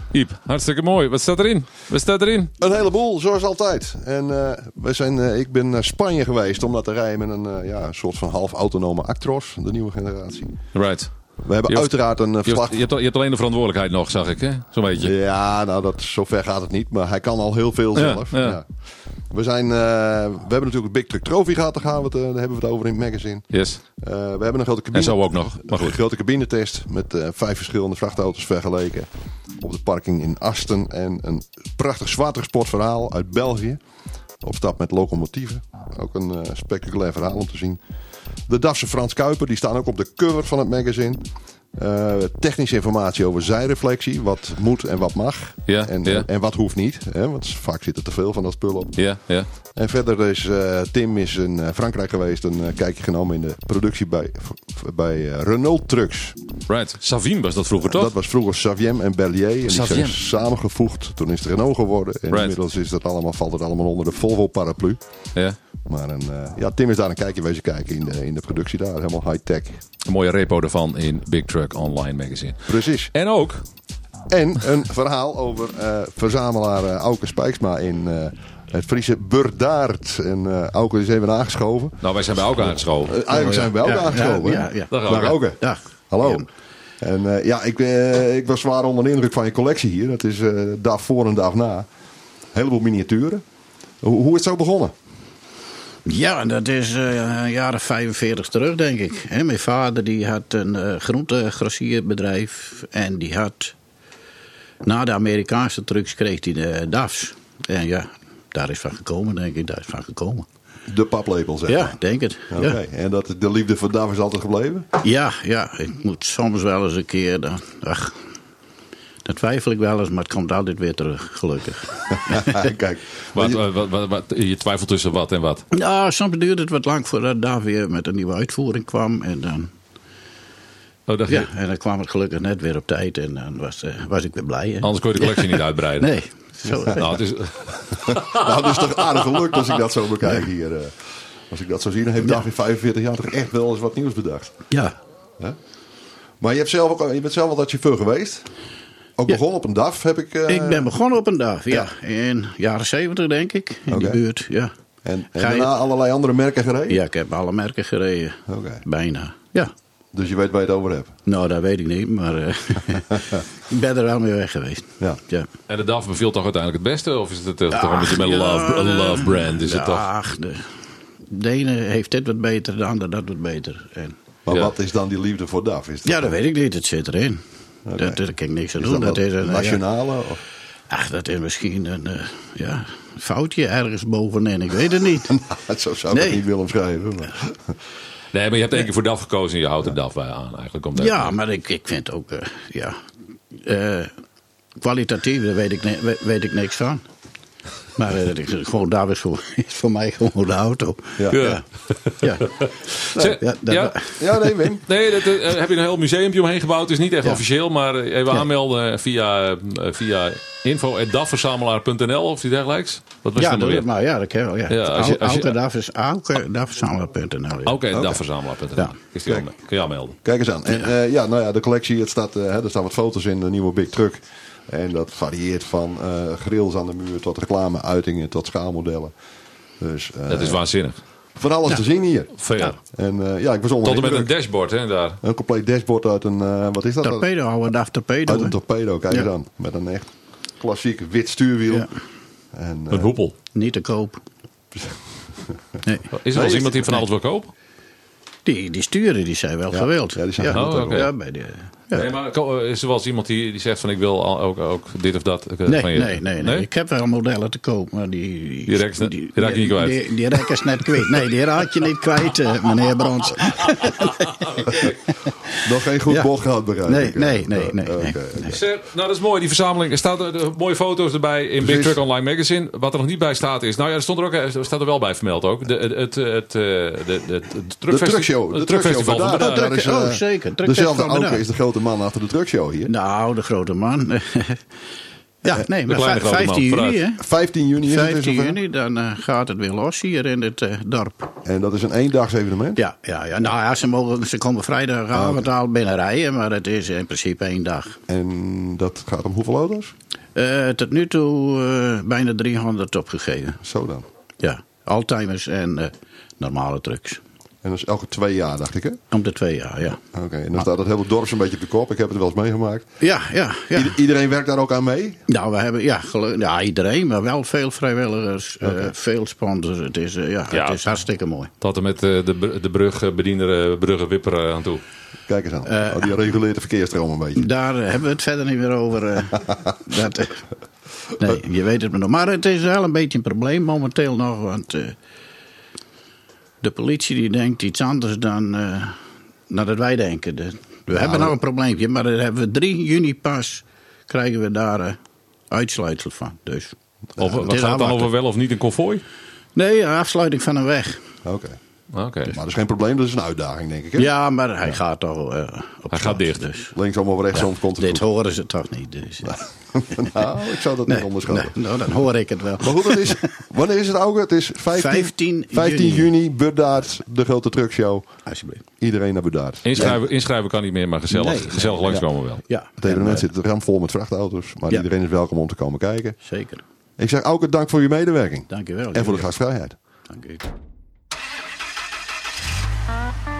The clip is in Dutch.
Iep, hartstikke mooi. Wat staat erin? Wat staat erin? Een heleboel, zoals altijd. En eh, we zijn, eh, ik ben naar Spanje geweest om dat te rijden met een eh, ja, een soort van half-autonome Actros, de nieuwe generatie. Right. We hebben Je hoeft- uiteraard een eh, Je vlag. hebt, je, hebt, al- je hebt alleen de verantwoordelijkheid nog, zag ik, hè? Zo'n beetje. Ja, nou, dat, zover gaat het niet, maar hij kan al heel veel Ja, zelf. ja. Ja. We, zijn, eh, we hebben natuurlijk de Big Truck Trophy gehad, daar, gaan we het, eh, daar hebben we het over in het magazine. Yes. Eh, we hebben een grote En cabine. zo ook nog. Maar Een goed. grote cabinetest met eh, vijf verschillende vrachtauto's vergeleken. Op de parking in Asten. En een prachtig zwatersportverhaal uit België. Op stap met locomotieven. Ook een eh, spectaculair verhaal om te zien. De DAFse Frans Kuiper, die staan ook op de cover van het magazine. Eh, technische informatie over zijreflectie. Wat moet en wat mag. Ja, en, eh, ja. en wat hoeft niet. Hè, want vaak zit er te veel van dat spul op. Ja, ja. En verder is eh, Tim is in eh, Frankrijk geweest en eh, kijkje genomen in de productie bij, v- bij eh, Renault Trucks. Right. Savine was dat vroeger, toch? Dat was vroeger Saviem en Bellier. En die Saviem. zijn samengevoegd. Toen is het Renault geworden. En Right. inmiddels is dat allemaal, valt het allemaal onder de Volvo paraplu. Ja. Maar een, eh, ja, Tim is daar een kijkje wezen kijken in de, in de productie daar. Helemaal high-tech. Een mooie repo ervan in Big Truck Online Magazine. Precies. En ook, En een verhaal over eh, verzamelaar eh, Auke Spijksma in eh, het Friese Burdaard. En eh Auke is even aangeschoven. nou wij zijn bij elkaar aangeschoven. Eh, eigenlijk zijn we wel Oh, Ja, aangeschoven. ja, hè? ja, ja. Dag, Dag Auke. Auke. Dag. Hallo. Ja. En eh, ja, ik, eh, ik was zwaar onder de indruk van je collectie hier. Dat is eh dag voor en dag na. heleboel miniaturen. Hoe, hoe is het zo begonnen? Ja, dat is eh, een jaren 45 terug, denk ik. Hè, mijn vader die had een eh groentegrossierbedrijf. En die had. Na de Amerikaanse trucks kreeg hij de DAFs. En ja, daar is van gekomen, denk ik. Daar is van gekomen. De paplepel, zeg Ja, maar. denk het. Oké, Ja. en dat, de liefde voor DAF is altijd gebleven? Ja, ja, ik moet soms wel eens een keer. Dan, ach, dan twijfel ik wel eens, maar het komt altijd weer terug, gelukkig. Ah, Kijk, Wat, eh, wat, wat, wat- je twijfelt tussen wat en wat. Ja, soms duurde het wat lang voordat daar weer met een nieuwe uitvoering kwam. En dan, Oh, dacht ja, je? en dan kwam het gelukkig net weer op tijd en dan was, eh, was ik weer blij. hè. Anders kon je de collectie niet uitbreiden. Nee. Zo, Nou, het is, nou, dat is toch aardig gelukt als ik dat zo bekijk hier. eh. als ik dat zo zie, dan heeft DAF in 45 jaar toch echt wel eens wat nieuws bedacht. ja. Hè? Maar je, hebt zelf ook, je bent zelf altijd chauffeur geweest. Ook Ja. begonnen op een DAF, heb ik... eh, Ik ben begonnen op een dag, ja. In jaren zeventig, denk ik. In die Oké. buurt, ja. En, en Ga je- daarna allerlei andere merken gereden? Ja, ik heb alle merken gereden. Oké. Bijna. Ja. Dus je weet waar je het over hebt. Nou, dat weet ik niet, maar eh, ik ben er wel mee weg geweest. Ja. ja. en de DAF beviel toch uiteindelijk het beste? Of is het eh, toch een Ach, beetje met een Ah, ja, love, een eh, love brand? Is het toch? Ach, de, de ene heeft dit wat beter, de ander dat wat beter. En, Maar Ja. wat is dan die liefde voor DAF? Is ja, dat weet ik niet, het zit erin. Oké. Dat, daar kan ik niks aan is doen. Dat wel is een, eh, ja, nationale? of- ach, dat is misschien een eh, ja, foutje ergens bovenin, ik weet het niet. Nou, zo zou ik Nee. het niet willen omschrijven. Maar... Nee, maar je hebt één keer voor DAF gekozen en je houdt de DAF bij aan eigenlijk. Omdat ja, maar ik, ik vind ook, eh, ja, eh, kwalitatief, daar weet ik, ni- we- weet ik niks van. Maar eh, dat is gewoon, daar is voor, is voor mij gewoon de auto. Ja. ja. ja. Zeg, Ja, dat- ja? Ja, nee, Wim. Nee, daar heb je een heel museumpje omheen gebouwd. Het is niet echt Ja. officieel, maar eh, even Ja. aanmelden eh, via, eh, via info.dafverzamelaar.nl of iets dergelijks. Wat was Ja, het doe nou het weer? maar. Ja, dat kan wel. Ja. Ja, als je- als je- Aukerdafverzamelaar.nl. Ja. Oké, dafverzamelaar.nl. Ja. Is die aanme- Kun je aanmelden. Kijk eens aan. En eh, ja, nou ja, de collectie, het staat, eh, hè, er staan wat foto's in de nieuwe Big Truck. En dat varieert van eh, grills aan de muur tot reclameuitingen tot schaalmodellen. Dus eh, Dat is waanzinnig. van alles te zien hier. Veel. En eh, ja, ik was onder Tot de en met een indruk. dashboard, hè, daar. een compleet dashboard uit een, eh, wat is dat? Torpedo, oude DAF torpedo. Uit een hè? torpedo, kijk eens Ja. aan. Met een echt klassiek wit stuurwiel. Ja. En, eh, Een hoepel. Niet te koop. Nee. Is er wel eens iemand die van alles wil kopen? Die, die sturen die zijn wel Ja, gewild. ja, die zijn goed, ja, Oh, oké. ja, bij de, ja. Nee, maar ko- eh, is er wel eens iemand die, die zegt van ik wil al- ook, ook dit of dat eh, Nee, van nee, je? nee, nee, Ik heb wel modellen te koop, maar die... Die raak je- die raak je niet kwijt. Die, die raak is net kwijt. Nee, die raak je niet kwijt, eh, meneer Brons. Nog geen goed Ja. bocht gehad bereikt. Nee, nee, nee, nee, nee. Eh, Oké, oké. Zeg, nou, dat is mooi, die verzameling. Er staan eh, de mooie foto's erbij in Big Precies. Truck Online Magazine. Wat er nog niet bij staat is... Nou ja, er, stond er, ook, er staat er wel bij vermeld ook. De, het, het, het, eh, de, de, het, het De truckfesti- truckshow. het truckfestival van Breda. Breda. Daar is, eh, oh, zeker. Truckshow Dezelfde van Breda. Auke is de grote man achter de truckshow hier. Nou, de grote man. ja, nee, maar kleine vij- grote man, 15 juni, vooruit. hè? 15 juni is het, is het 15 zover. juni, dan eh, gaat het weer los hier in het eh, dorp. En dat is een eendaags evenement. Ja, ja, ja. Nou ja, ze, mogen, ze komen Ah, vrijdagavond al binnen rijden, maar het is in principe één dag. En dat gaat om hoeveel auto's? Eh, tot nu toe eh, bijna 300 opgegeven. Zo dan. Ja, Alzheimer's en eh, normale trucks. En dat is elke twee jaar, dacht ik hè? Om de twee jaar, ja. Oké, en dan staat het hele dorp zo'n beetje op de kop. Ik heb het wel eens meegemaakt. Ja, ja, ja. Ieder- iedereen werkt daar ook aan mee? Nou, we hebben, ja, gelu- ja, iedereen, maar wel veel vrijwilligers, eh, veel sponsors. Het is, eh, ja, Ja. het is hartstikke mooi. Tot en met eh, de, br- de brugbediener, eh, bruggenwipper eh, aan toe. Kijk eens aan. Eh, Oh, die reguleert de verkeersstroom een beetje. Daar eh, hebben we het verder niet meer over. eh, dat, eh, nee, je weet het maar nog. Maar het is wel een beetje een probleem momenteel nog. Want eh, de politie die denkt iets anders dan eh, dan dat wij denken. De- we hebben nog een probleempje, maar dat hebben we 3 juni pas. Krijgen we daar eh, uitsluitsel van. Dus. Of, wat het is gaat het dan afwachten. over wel of niet een konvooi? Nee, een afsluiting van een weg. Oké. Oké. Maar dat is geen probleem, dat is een uitdaging, denk ik. Hè? Ja, maar hij gaat toch eh, op Hij slot, gaat dicht. Dus. Linksom of rechtsom komt het Dit goed. horen ze toch niet. Dus. nou, ik zou dat niet Nee, onderschatten. nee, nou, dan hoor ik het wel. Maar goed, het is, wanneer is het ook? Het is 15, 15 15 juni, juni. Buddaard, de grote truckshow. Alsjeblieft. Iedereen naar Buddaard. Inschrijven, inschrijven kan niet meer, maar gezellig, Nee, nee, gezellig langskomen wel. Ja, eh, Het evenement zit ramvol met vrachtauto's, maar Ja. iedereen is welkom om te komen kijken. zeker. Ik zeg ook dank voor je medewerking Dank je wel. en voor de gastvrijheid. Dank u.